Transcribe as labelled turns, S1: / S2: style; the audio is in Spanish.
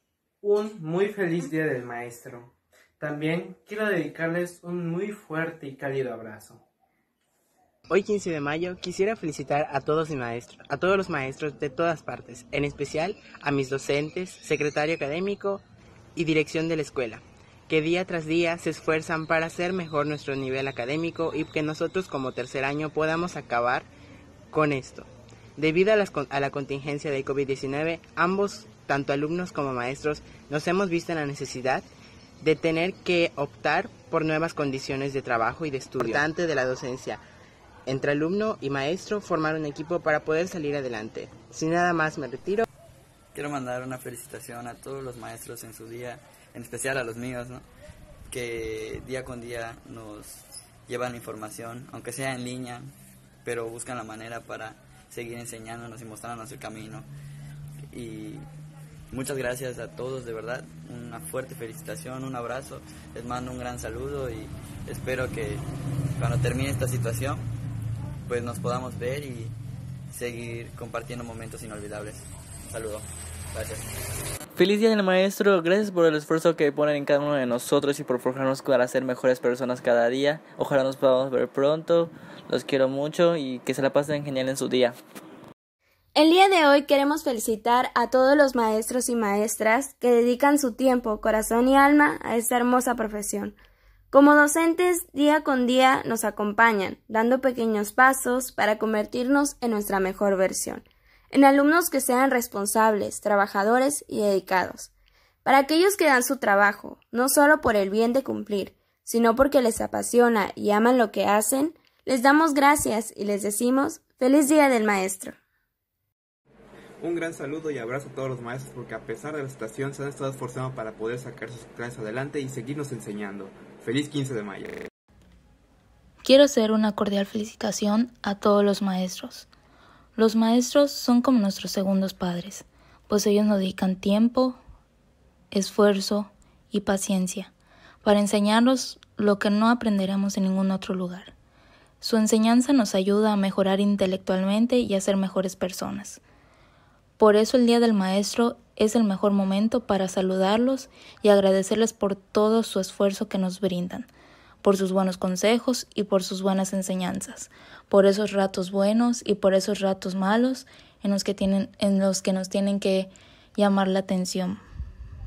S1: un muy feliz día del maestro. También quiero dedicarles un muy fuerte y cálido abrazo.
S2: Hoy 15 de mayo quisiera felicitar a todos mis maestros, a todos los maestros de todas partes, en especial a mis docentes, secretario académico y dirección de la escuela, que día tras día se esfuerzan para hacer mejor nuestro nivel académico y que nosotros como tercer año podamos acabar con esto. Debido a, a la contingencia del COVID-19, ambos, tanto alumnos como maestros, nos hemos visto en la necesidad de tener que optar por nuevas condiciones de trabajo y de estudio. Importante de la docencia. Entre alumno y maestro formar un equipo para poder salir adelante. Sin nada más me retiro.
S3: Quiero mandar una felicitación a todos los maestros en su día, en especial a los míos, ¿no? que día con día nos llevan información, aunque sea en línea, pero buscan la manera para seguir enseñándonos y mostrándonos el camino. Y muchas gracias a todos, de verdad, una fuerte felicitación, un abrazo, les mando un gran saludo y espero que cuando termine esta situación, pues nos podamos ver y seguir compartiendo momentos inolvidables. Saludo. Gracias.
S4: Feliz Día del Maestro, gracias por el esfuerzo que ponen en cada uno de nosotros y por forjarnos para ser mejores personas cada día. Ojalá nos podamos ver pronto, los quiero mucho y que se la pasen genial en su día.
S5: El día de hoy queremos felicitar a todos los maestros y maestras que dedican su tiempo, corazón y alma a esta hermosa profesión. Como docentes, día con día nos acompañan, dando pequeños pasos para convertirnos en nuestra mejor versión en alumnos que sean responsables, trabajadores y dedicados. Para aquellos que dan su trabajo, no solo por el bien de cumplir, sino porque les apasiona y aman lo que hacen, les damos gracias y les decimos feliz día del maestro.
S6: Un gran saludo y abrazo a todos los maestros porque a pesar de la situación se han estado esforzando para poder sacar sus clases adelante y seguirnos enseñando. Feliz 15 de mayo.
S7: Quiero hacer una cordial felicitación a todos los maestros los maestros son como nuestros segundos padres, pues ellos nos dedican tiempo, esfuerzo y paciencia para enseñarnos lo que no aprenderemos en ningún otro lugar. Su enseñanza nos ayuda a mejorar intelectualmente y a ser mejores personas. Por eso el Día del Maestro es el mejor momento para saludarlos y agradecerles por todo su esfuerzo que nos brindan, por sus buenos consejos y por sus buenas enseñanzas, por esos ratos buenos y por esos ratos malos en los que, tienen, en los que nos tienen que llamar la atención,